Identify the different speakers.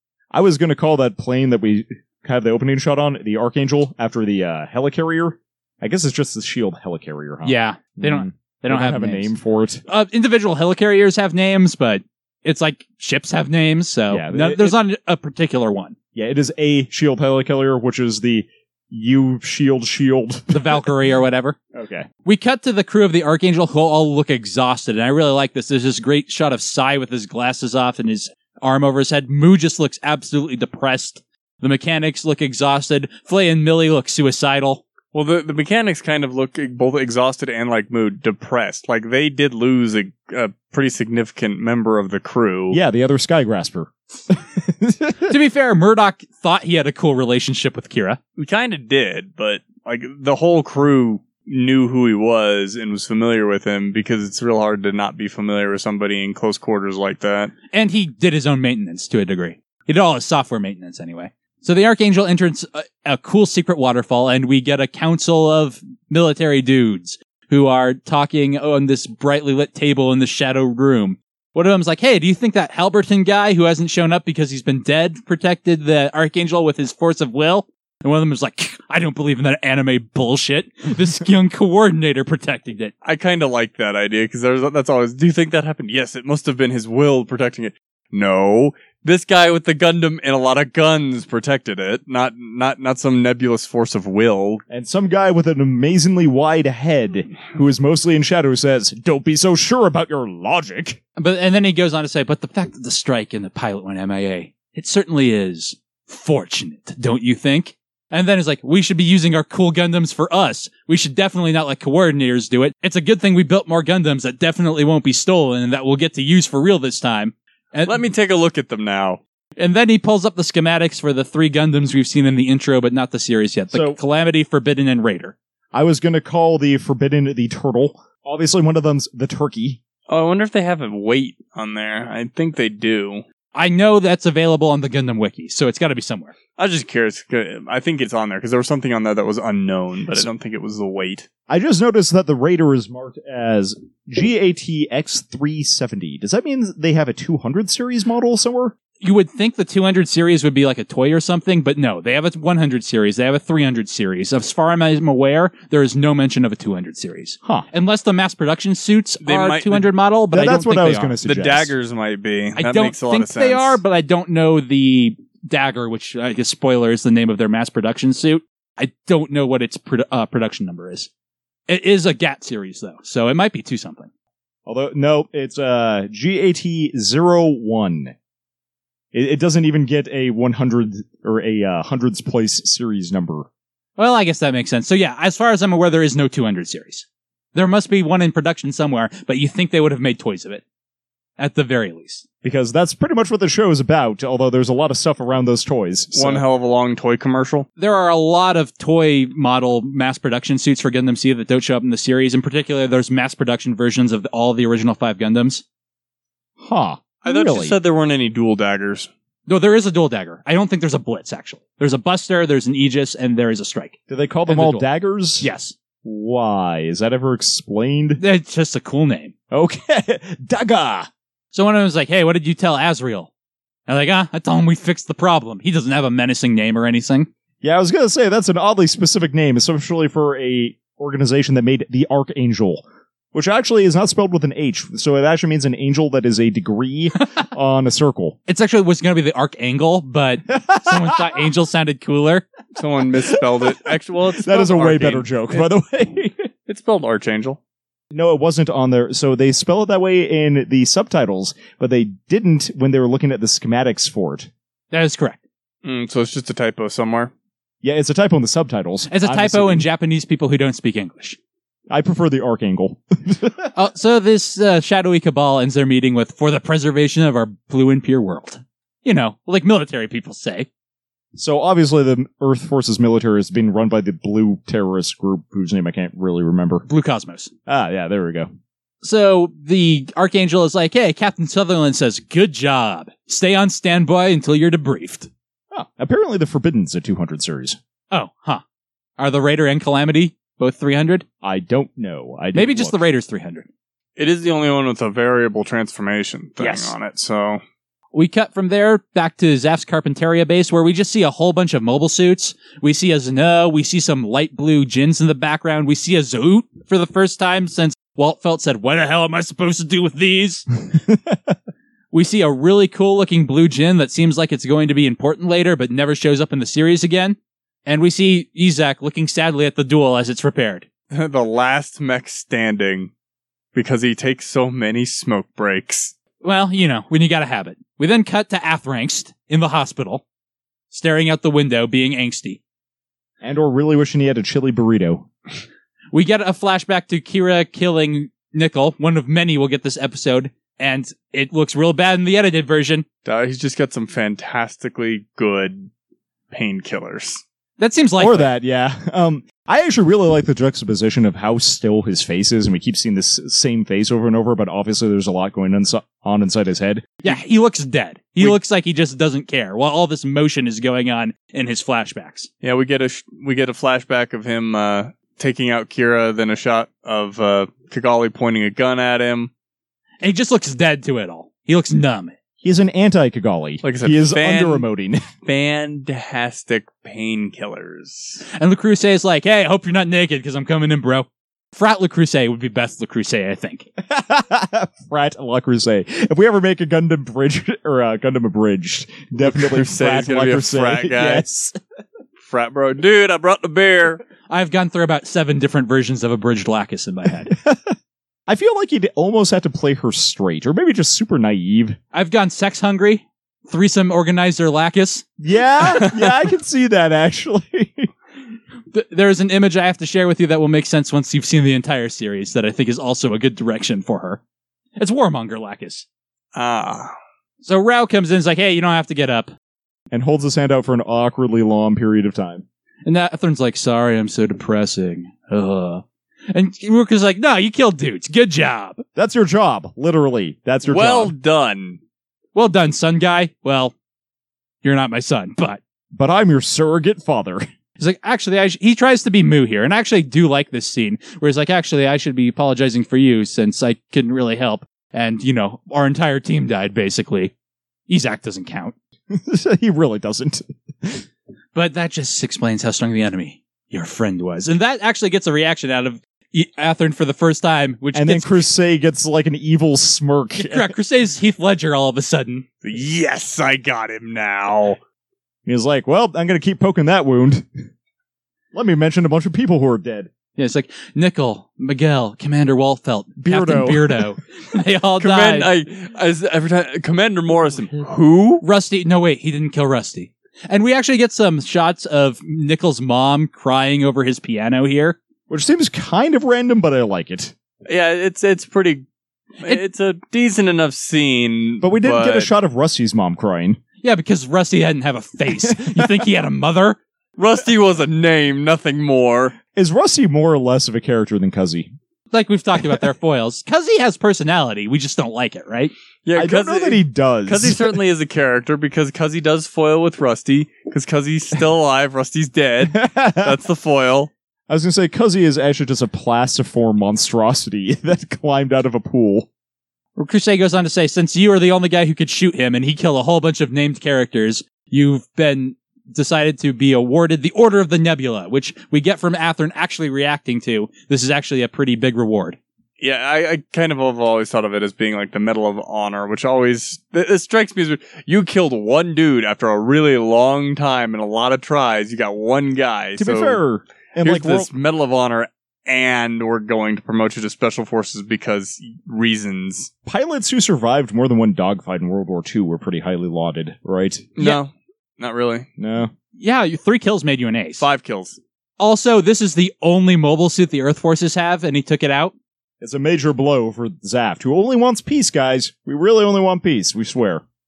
Speaker 1: I was going to call that plane that we have the opening shot on the Archangel after the uh, helicarrier. I guess it's just the Shield helicarrier. Huh?
Speaker 2: Yeah, they don't.
Speaker 1: Mm.
Speaker 2: They don't,
Speaker 1: have a
Speaker 2: names.
Speaker 1: name for it.
Speaker 2: uh, individual helicarriers have names, but it's like ships have names, so
Speaker 1: Yeah,
Speaker 2: no,
Speaker 1: it-
Speaker 2: there's not a particular one.
Speaker 1: Yeah, it is a shield helicarrier, which is the U shield shield.
Speaker 2: The Valkyrie or whatever.
Speaker 1: Okay.
Speaker 2: We cut to the crew of the Archangel who all look exhausted, and I really like this. There's this great shot of Sai with his glasses off and his arm over his head. Moo just looks absolutely depressed. The mechanics look exhausted. Flay and Millie look suicidal.
Speaker 3: Well, the, the mechanics kind of look both exhausted and like mood depressed. Like they did lose a, a pretty significant member of the crew.
Speaker 1: Yeah, the other sky grasper.
Speaker 2: to be fair, Murdoch thought he had a cool relationship with Kira.
Speaker 3: we kind of did, but like the whole crew knew who he was and was familiar with him because it's real hard to not be familiar with somebody in close quarters like that.
Speaker 2: and he did his own maintenance to a degree. He did all his software maintenance anyway. So the Archangel enters a, a cool secret waterfall, and we get a council of military dudes who are talking on this brightly lit table in the shadow room. One of them's like, "Hey, do you think that Halberton guy who hasn't shown up because he's been dead protected the Archangel with his force of will?" And one of them is like, "I don't believe in that anime bullshit. This young coordinator protected it."
Speaker 3: I kind of like that idea because there's that's always. Do you think that happened? Yes, it must have been his will protecting it. No, this guy with the Gundam and a lot of guns protected it. Not not not some nebulous force of will.
Speaker 1: And some guy with an amazingly wide head, who is mostly in shadow, says, Don't be so sure about your logic.
Speaker 2: But and then he goes on to say, but the fact that the strike and the pilot went MIA, it certainly is fortunate, don't you think? And then he's like, we should be using our cool Gundams for us. We should definitely not let coordinators do it. It's a good thing we built more Gundams that definitely won't be stolen and that we'll get to use for real this time. And,
Speaker 3: Let me take a look at them now.
Speaker 2: and then he pulls up the schematics for the three Gundams we've seen in the intro, but not the series yet. The
Speaker 1: So-
Speaker 2: Calamity, Forbidden, and Raider.
Speaker 1: I was going to call the Forbidden the Turtle. Obviously, one of them's the turkey.
Speaker 3: Oh, I wonder if they have a weight on there. I think they do.
Speaker 2: I know that's available on the Gundam Wiki, so it's got to be somewhere.
Speaker 3: I was just curious. 'cause I think it's on there because there was something on there that was unknown, but I don't think it was the weight.
Speaker 1: I just noticed that the Raider is marked as GATX370. Does that mean they have a 200 series model somewhere?
Speaker 2: you would think the 200 series would be like a toy or something, but no, they have a 100 series, they have a 300 series. As far as I'm aware, there is no mention of a 200 series,
Speaker 1: Huh.
Speaker 2: unless the mass production suits
Speaker 3: They
Speaker 2: are
Speaker 3: might-
Speaker 2: 200 model. But
Speaker 1: Yeah,
Speaker 2: I
Speaker 1: that's
Speaker 2: don't
Speaker 1: what
Speaker 2: think
Speaker 1: I
Speaker 2: they
Speaker 1: was
Speaker 2: are.
Speaker 1: going to
Speaker 3: The
Speaker 1: suggest.
Speaker 3: daggers might be.
Speaker 2: I
Speaker 3: that
Speaker 2: don't
Speaker 3: makes a lot
Speaker 2: think
Speaker 3: of sense.
Speaker 2: they are, but I don't know the dagger, which I guess spoiler is the name of their mass production suit. I don't know what its produ- uh, production number is. It is a GAT series though, so it might be two something.
Speaker 1: Although no, it's uh GAT 01. It, it doesn't even get a 100 or a uh, hundreds place series number.
Speaker 2: Well, I guess that makes sense. So yeah, as far as I'm aware, there is no 200 series. There must be one in production somewhere, but you think they would have made toys of it. At the very least.
Speaker 1: Because that's pretty much what the show is about, although there's a lot of stuff around those toys. so-
Speaker 3: One hell of a long toy commercial.
Speaker 2: There are a lot of toy model mass production suits for Gundam Seed that don't show up in the series. In particular, there's mass production versions of all the original five Gundams.
Speaker 1: Huh.
Speaker 3: I thought
Speaker 1: really?
Speaker 3: you said there weren't any dual daggers.
Speaker 2: No, there is a dual dagger. I don't think there's a blitz, actually. There's a buster, there's an Aegis, and there is a strike.
Speaker 1: Do they call them
Speaker 2: And the
Speaker 1: all
Speaker 2: duel.
Speaker 1: daggers?
Speaker 2: Yes.
Speaker 1: Why? Is that ever explained?
Speaker 2: It's just a cool name.
Speaker 1: Okay. Dagger!
Speaker 2: So one of them was like, hey, what did you tell Azrael? And I'm like, ah, I told him we fixed the problem. He doesn't have a menacing name or anything.
Speaker 1: Yeah, I was gonna say that's an oddly specific name, especially for a organization that made the Archangel, which actually is not spelled with an H, so it actually means an angel that is a degree on a circle.
Speaker 2: It's actually was going to be the Archangel, but someone thought Angel sounded cooler.
Speaker 3: Someone misspelled it. Actually, well, it's
Speaker 1: That is a
Speaker 3: spelled
Speaker 1: way
Speaker 3: Archang-
Speaker 1: better joke, by the way.
Speaker 3: It's spelled Archangel.
Speaker 1: no, it wasn't on there. So they spell it that way in the subtitles, but they didn't when they were looking at the schematics for it.
Speaker 2: That is correct.
Speaker 3: Mm, so it's just a typo somewhere.
Speaker 1: Yeah, it's a typo in the subtitles.
Speaker 2: It's a
Speaker 1: I'm
Speaker 2: typo in
Speaker 1: assuming.
Speaker 2: Japanese people who don't speak English.
Speaker 1: I prefer the Archangel.
Speaker 2: Oh, so this uh, shadowy cabal ends their meeting with "for the preservation of our blue and pure world." You know, like military people say.
Speaker 1: So obviously, the Earth Forces military is being run by the blue terrorist group whose name I can't really remember.
Speaker 2: Blue Cosmos.
Speaker 1: Ah, yeah, there we go.
Speaker 2: So the Archangel is like, "Hey, Captain Sutherland says, good job. Stay on standby until you're debriefed."
Speaker 1: Ah, apparently, the Forbidden's a 200 series.
Speaker 2: Oh, huh. Are the Raider and Calamity both 300?
Speaker 1: I don't know. I didn't
Speaker 2: Maybe just the
Speaker 1: look.
Speaker 2: Raider's 300.
Speaker 3: It is the only one with a variable transformation thing
Speaker 2: Yes.
Speaker 3: on it. So
Speaker 2: We cut from there back to Zaf's Carpenteria base where we just see a whole bunch of mobile suits. We see a Zeno, we see some light blue gins in the background, we see a Zoot for the first time since Walt Felt said, What the hell am I supposed to do with these? we see a really cool looking blue gin that seems like it's going to be important later but never shows up in the series again. And we see Izak looking sadly at the duel as it's repaired.
Speaker 3: the last mech standing because he takes so many smoke breaks.
Speaker 2: Well, you know, when you gotta have it. We then cut to Athrangst in the hospital, staring out the window, being angsty.
Speaker 1: And or really wishing he had a chili burrito.
Speaker 2: We get a flashback to Kira killing Nickel, one of many we'll get this episode, and it looks real bad in the edited version.
Speaker 3: Uh, he's just got some fantastically good painkillers.
Speaker 2: That seems like
Speaker 1: or that, yeah. Um, I actually really like the juxtaposition of how still his face is, and we keep seeing this same face over and over, but obviously there's a lot going insi- on inside his head.
Speaker 2: yeah, he looks dead. He
Speaker 3: We-
Speaker 2: looks like he just doesn't care while all this motion is going on in his flashbacks.
Speaker 3: Yeah, we get a sh- we get a flashback of him uh, taking out Kira, then a shot of uh, Kigali pointing a gun at him.
Speaker 2: And he just looks dead to it all. He looks numb.
Speaker 1: He's an anti-Kigali.
Speaker 3: Like I said,
Speaker 1: he is
Speaker 3: fan-
Speaker 1: under emoting.
Speaker 3: Fantastic painkillers.
Speaker 2: And LaCrusade is like, hey, I hope you're not naked because I'm coming in, bro. Frat LaCrusade would be best LaCrusade, I think.
Speaker 1: Frat La Crusade. If we ever make a Gundam bridge or uh, Gundam abridged, definitely Frat
Speaker 3: Crusade's gonna
Speaker 1: La
Speaker 3: be a
Speaker 1: Crusade.
Speaker 3: frat guy.
Speaker 1: Yes.
Speaker 3: Frat bro, dude, I brought the beer.
Speaker 2: I've gone through about seven different versions of Abridged Lacus in my head.
Speaker 1: I feel like he'd almost have to play her straight, or maybe just super naive.
Speaker 2: I've gone sex hungry, threesome organizer Lacus.
Speaker 1: Yeah, yeah, I can see that actually.
Speaker 2: Th- there's an image I have to share with you that will make sense once you've seen the entire series that I think is also a good direction for her. It's Warmonger Lacus.
Speaker 3: Ah,
Speaker 2: So Rao comes in and is like, hey, you don't have to get up.
Speaker 1: and holds his hand out for an awkwardly long period of time.
Speaker 2: And Athern's like, sorry, I'm so depressing. Ugh. And Ruka's like, no, you killed dudes. Good job.
Speaker 1: That's your job, literally. That's your
Speaker 3: well
Speaker 1: job.
Speaker 3: done.
Speaker 2: Well done, son guy. Well, you're not my son, but.
Speaker 1: But I'm your surrogate father.
Speaker 2: He's like, actually, I sh-. he tries to be Moo here, and I actually do like this scene where he's like, actually, I should be apologizing for you since I couldn't really help, and you know, our entire team died basically. Izak doesn't count,
Speaker 1: he really doesn't.
Speaker 2: but that just explains how strong the enemy your friend was, and that actually gets a reaction out of I- Athern for the first time, which
Speaker 1: And then
Speaker 2: gets
Speaker 1: Crusade gets like an evil smirk.
Speaker 2: correct. Crusade's Heath Ledger all of a sudden.
Speaker 3: Yes, I got him now.
Speaker 1: He's like, well, I'm going to keep poking that wound. Let me mention a bunch of people who are dead.
Speaker 2: Yeah, it's like Nickel, Miguel, Commander Walfelt, Captain
Speaker 1: Beardo.
Speaker 2: Beardo. they all
Speaker 3: Command,
Speaker 2: died.
Speaker 3: I, as every time, Commander Morrison. Who?
Speaker 2: Rusty. No, wait, he didn't kill Rusty. And we actually get some shots of Nickel's mom crying over his piano here.
Speaker 1: Which seems kind of random, but I like it.
Speaker 3: Yeah, it's it's pretty. it's a decent enough scene,
Speaker 1: But we didn't get a shot of Rusty's mom crying.
Speaker 2: Yeah, because Rusty didn't have a face. You think he had a mother?
Speaker 3: Rusty was a name, nothing more.
Speaker 1: Is Rusty more or less of a character than Cuzzy?
Speaker 2: Like we've talked about their foils. Because he has personality. We just don't like it, right?
Speaker 3: Yeah,
Speaker 1: I don't know that he does.
Speaker 3: Cuzzy certainly is a character because Cuzzy does foil with Rusty because Cuzzy's still alive, Rusty's dead.
Speaker 1: I
Speaker 3: That's the foil.
Speaker 1: was going to say, Cuzzy is actually just a plastiform monstrosity that climbed out of a pool.
Speaker 2: Crusade goes on to say, since you are the only guy who could shoot him and he killed a whole bunch of named characters, you've been decided to be awarded the Order of the Nebula, which we get from Atherin actually reacting to. This is actually a pretty big reward.
Speaker 3: Yeah, I, I kind of have always thought of it as being like the Medal of Honor, which always th- it strikes me as you killed one dude after a really long time and a lot of tries. You got one guy.
Speaker 1: To
Speaker 3: so
Speaker 1: be fair, and
Speaker 3: here's
Speaker 1: like
Speaker 3: this Medal of Honor, and we're going to promote you to Special Forces because reasons.
Speaker 1: world- pilots who survived more than one dogfight in World War II were pretty highly lauded, right?
Speaker 3: No, not really.
Speaker 1: No.
Speaker 2: Yeah, you- three kills made you an ace.
Speaker 3: Five kills.
Speaker 2: Also, this is the only mobile suit the Earth forces have, and he took it out.
Speaker 1: It's a major blow for Zaft, who only wants peace, guys. We really only want peace, we swear.